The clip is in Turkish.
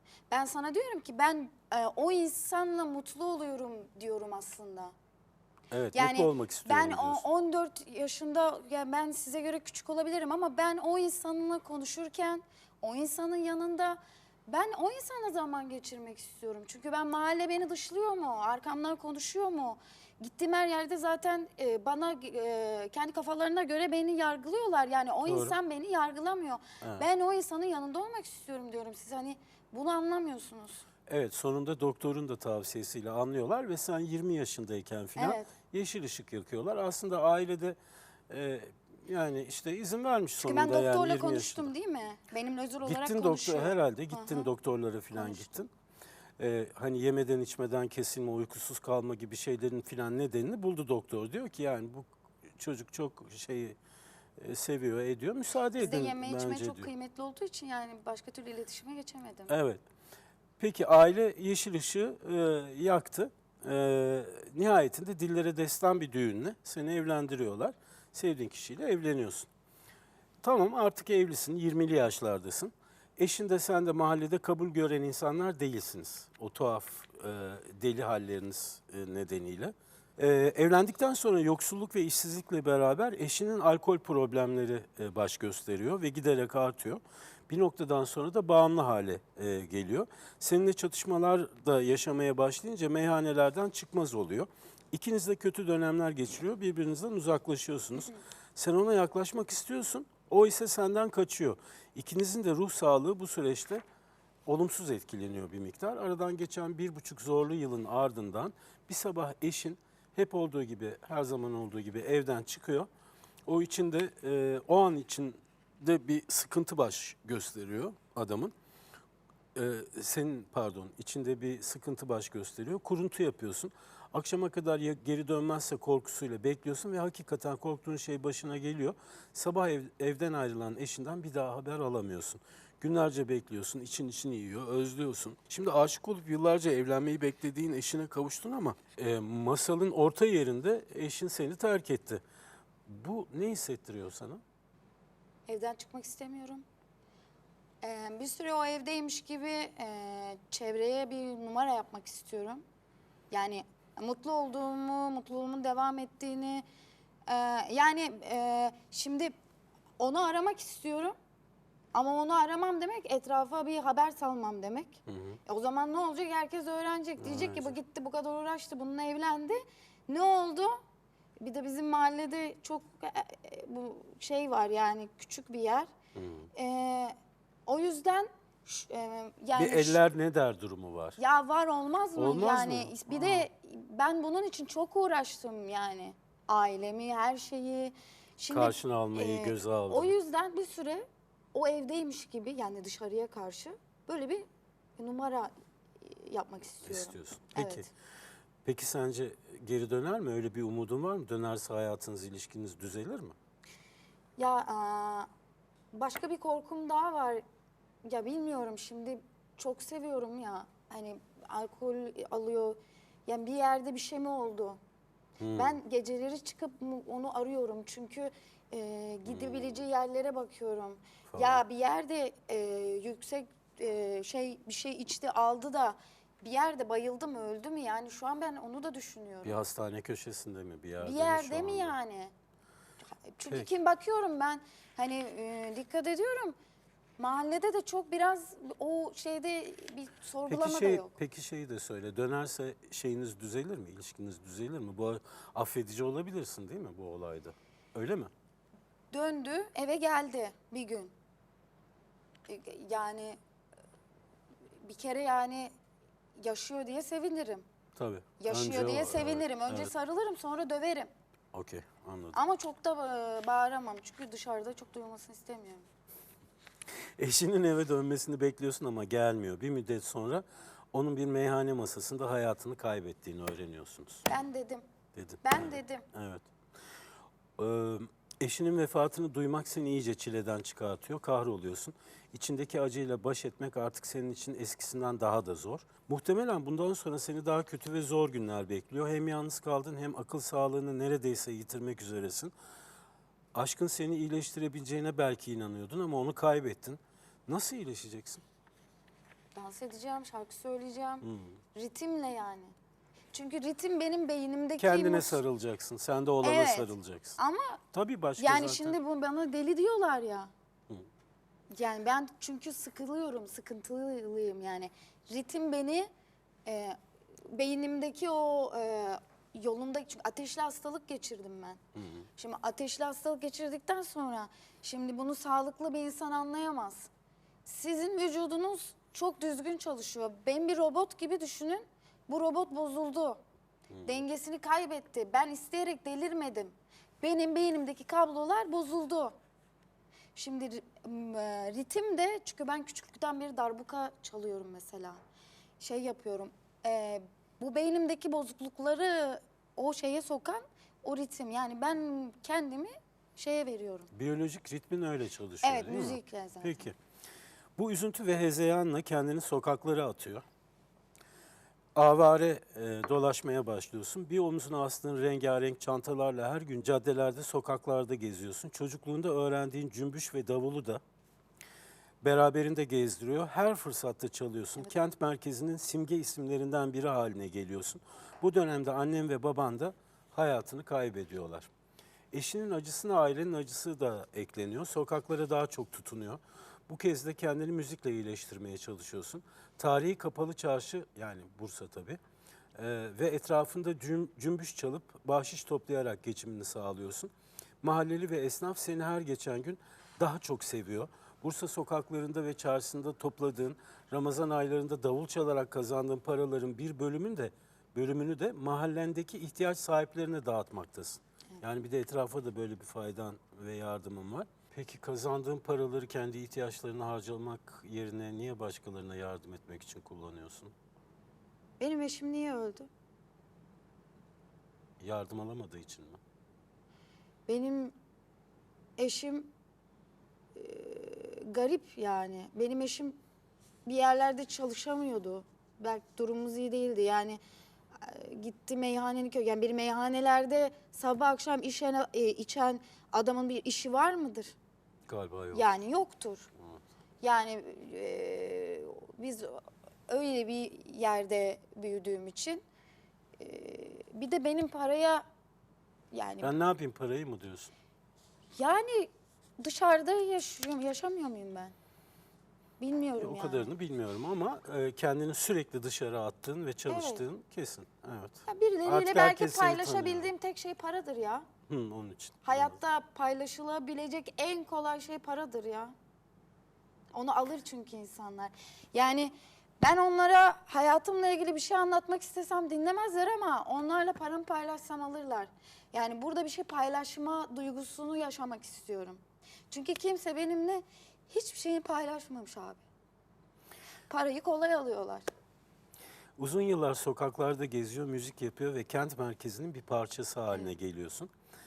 Ben sana diyorum ki ben e, o insanla mutlu oluyorum diyorum aslında. Evet, Yani mutlu olmak istiyorum ben o diyorsun. 14 yaşında yani ben size göre küçük olabilirim ama ben o insanla konuşurken o insanın yanında ben o insanla zaman geçirmek istiyorum. Çünkü ben mahalle beni dışlıyor mu? Arkamdan konuşuyor mu? Gittiğim her yerde zaten e, bana e, kendi kafalarına göre beni yargılıyorlar. Yani o Doğru. insan beni yargılamıyor. Evet. Ben o insanın yanında olmak istiyorum diyorum. Siz hani bunu anlamıyorsunuz. Evet sonunda doktorun da tavsiyesiyle anlıyorlar ve sen 20 yaşındayken falan Evet. yeşil ışık yakıyorlar. Aslında ailede e, yani işte izin vermiş Çünkü sonunda ben doktorla yani 20 konuştum yaşında. değil mi? Benimle özel olarak Gittin doktor konuşuyor. herhalde gittin hı. doktorlara falan Konuştum. gittin. Ee, hani yemeden içmeden kesilme, uykusuz kalma gibi şeylerin filan nedenini buldu doktor. Diyor ki yani bu çocuk çok şeyi e, seviyor, ediyor. Müsaade Bizde edin yeme içme çok diyor. kıymetli olduğu için yani başka türlü iletişime geçemedim. Evet. Peki aile yeşil ışığı e, yaktı. E, nihayetinde dillere destan bir düğünle seni evlendiriyorlar. Sevdiğin kişiyle evleniyorsun. Tamam artık evlisin, 20'li yaşlardasın. Eşin de sen de mahallede kabul gören insanlar değilsiniz. O tuhaf e, deli halleriniz e, nedeniyle. E, evlendikten sonra yoksulluk ve işsizlikle beraber eşinin alkol problemleri e, baş gösteriyor ve giderek artıyor. Bir noktadan sonra da bağımlı hale e, geliyor. Seninle çatışmalar da yaşamaya başlayınca meyhanelerden çıkmaz oluyor. İkiniz de kötü dönemler geçiriyor, birbirinizden uzaklaşıyorsunuz. Sen ona yaklaşmak istiyorsun, o ise senden kaçıyor. İkinizin de ruh sağlığı bu süreçte olumsuz etkileniyor bir miktar. Aradan geçen bir buçuk zorlu yılın ardından bir sabah eşin hep olduğu gibi, her zaman olduğu gibi evden çıkıyor. O içinde, e, o an içinde bir sıkıntı baş gösteriyor adamın. Ee, senin pardon içinde bir sıkıntı baş gösteriyor. Kuruntu yapıyorsun. Akşama kadar ya geri dönmezse korkusuyla bekliyorsun ve hakikaten korktuğun şey başına geliyor. Sabah ev- evden ayrılan eşinden bir daha haber alamıyorsun. Günlerce bekliyorsun, için içini yiyor, özlüyorsun. Şimdi aşık olup yıllarca evlenmeyi beklediğin eşine kavuştun ama e, masalın orta yerinde eşin seni terk etti. Bu ne hissettiriyor sana? Evden çıkmak istemiyorum. Ee, bir süre o evdeymiş gibi e, çevreye bir numara yapmak istiyorum. Yani mutlu olduğumu, mutluluğumun devam ettiğini. e, yani e, şimdi onu aramak istiyorum. Ama onu aramam demek etrafa bir haber salmam demek. E, o zaman ne olacak? Herkes öğrenecek. Diyecek ki bu gitti bu kadar uğraştı bununla evlendi. Ne oldu? Bir de bizim mahallede çok e, e, bu şey var yani küçük bir yer. E, O yüzden ş- e, yani bir eller ne der durumu var. ya var olmaz mı? Olmaz yani mı? bir de ben bunun için çok uğraştım yani. Ailemi, her şeyi. Şimdi, Karşına almayı göze aldın. O yüzden bir süre o evdeymiş gibi yani dışarıya karşı böyle bir numara yapmak istiyorum. istiyorsun. Peki. Evet. Peki sence geri döner mi? Öyle bir umudun var mı? Dönerse hayatınız, ilişkiniz düzelir mi? Ya aa, başka bir korkum daha var. Ya bilmiyorum şimdi çok seviyorum ya. Hani alkol alıyor. Yani bir yerde bir şey mi oldu? Ben geceleri çıkıp onu arıyorum çünkü e, gidebileceği yerlere bakıyorum. Ya bir yerde e, yüksek e, şey bir şey içti aldı da bir yerde bayıldı mı öldü mü yani şu an ben onu da düşünüyorum. Bir hastane köşesinde mi? Bir yerde Bir mi yerde mi anda? yani? Çünkü Peki. kim bakıyorum ben hani e, dikkat ediyorum. Mahallede de çok biraz o şeyde bir sorgulama Peki da şey, yok. peki şeyi de söyle. Dönerse şeyiniz düzelir mi? İlişkiniz düzelir mi? Bu affedici olabilirsin değil mi bu olayda? Öyle mi? Döndü eve geldi bir gün. E, Yani bir kere yani yaşıyor diye sevinirim. Tabii. Yaşıyor Önce diye o, sevinirim. evet, Önce evet. sarılırım sonra döverim. Okey anladım. Ama çok da e, bağıramam çünkü dışarıda çok duyulmasını istemiyorum. Eşinin eve dönmesini bekliyorsun ama gelmiyor. Bir müddet sonra onun bir meyhane masasında hayatını kaybettiğini öğreniyorsunuz. Ben dedim. Dedim. Ben dedim. Evet. Ee, eşinin vefatını duymak seni iyice çileden çıkartıyor, kahroluyorsun. İçindeki acıyla baş etmek artık senin için eskisinden daha da zor. Muhtemelen bundan sonra seni daha kötü ve zor günler bekliyor. Hem yalnız kaldın hem akıl sağlığını neredeyse yitirmek üzeresin. Aşkın seni iyileştirebileceğine belki inanıyordun ama onu kaybettin. Nasıl iyileşeceksin? Dans edeceğim, şarkı söyleyeceğim. Hmm. Ritimle yani. Çünkü ritim benim beynimdeki... Kendine sarılacaksın, sen de olana Evet. sarılacaksın. Ama Tabii başka yani zaten. şimdi bu bana deli diyorlar ya. Yani ben çünkü sıkılıyorum, sıkıntılıyım yani. Ritim beni e, beynimdeki o e, yolundaki çünkü ateşli hastalık geçirdim ben. Şimdi ateşli hastalık geçirdikten sonra şimdi bunu sağlıklı bir insan anlayamaz. Sizin vücudunuz çok düzgün çalışıyor. Ben bir robot gibi düşünün. Bu robot bozuldu. Dengesini kaybetti. Ben isteyerek delirmedim. Benim beynimdeki kablolar bozuldu. Şimdi e, ritim de çünkü ben küçüklükten beri darbuka çalıyorum mesela. Şey yapıyorum. e, bu beynimdeki bozuklukları o şeye sokan o ritim. Yani ben kendimi şeye veriyorum. Biyolojik ritmin öyle çalışıyor Evet, değil mi? müzikle zaten. Peki. Bu üzüntü ve hezeyanla kendini sokaklara atıyor. Avare e, dolaşmaya başlıyorsun. Bir omzuna astığın rengarenk çantalarla her gün caddelerde, sokaklarda geziyorsun. Çocukluğunda öğrendiğin cümbüş ve davulu da beraberinde gezdiriyor. Her fırsatta çalıyorsun. Kent merkezinin simge isimlerinden biri haline geliyorsun. Bu dönemde annen ve baban da hayatını kaybediyorlar. Eşinin acısına ailenin acısı da ekleniyor. Sokaklara daha çok tutunuyor. Bu kez de kendini müzikle iyileştirmeye çalışıyorsun. Tarihi kapalı çarşı yani Bursa tabii. Ee, ve etrafında cüm- cümbüş çalıp bahşiş toplayarak geçimini sağlıyorsun. Mahalleli ve esnaf seni her geçen gün daha çok seviyor. Bursa sokaklarında ve çarşısında topladığın, Ramazan aylarında davul çalarak kazandığın paraların bir bölümünü de bölümünü de mahallendeki ihtiyaç sahiplerine dağıtmaktasın. Yani bir de etrafa da böyle bir faydan ve yardımın var. Peki kazandığın paraları kendi ihtiyaçlarına harcamak yerine niye başkalarına yardım etmek için kullanıyorsun? Benim eşim niye öldü? Yardım alamadığı için mi? Benim eşim e, garip yani. Benim eşim bir yerlerde çalışamıyordu. Belki durumumuz iyi değildi. Yani gitti meyhanelik yani bir meyhanelerde sabah akşam işen, e, içen adamın bir işi var mıdır? Galiba yok. Yani yoktur. Yani e, biz öyle bir yerde büyüdüğüm için e, bir de benim paraya yani Ben ne yapayım parayı mı diyorsun? yani dışarıda yaşıyorum, yaşamıyor muyum ben? Bilmiyorum O yani. kadarını bilmiyorum ama e, kendini sürekli dışarı attığın ve çalıştığın kesin. Evet. Ya birileriyle Artık belki paylaşabildiğim tek şey paradır ya. Hı, onun için. Hayatta paylaşılabilecek en kolay şey paradır ya. Onu alır çünkü insanlar. Yani ben onlara hayatımla ilgili bir şey anlatmak istesem dinlemezler ama onlarla paramı paylaşsam alırlar. Yani burada bir şey paylaşma duygusunu yaşamak istiyorum. Çünkü kimse benimle hiçbir şeyi paylaşmamış abi. Parayı kolay alıyorlar. Uzun yıllar sokaklarda geziyor, müzik yapıyor ve kent merkezinin bir parçası haline geliyorsun.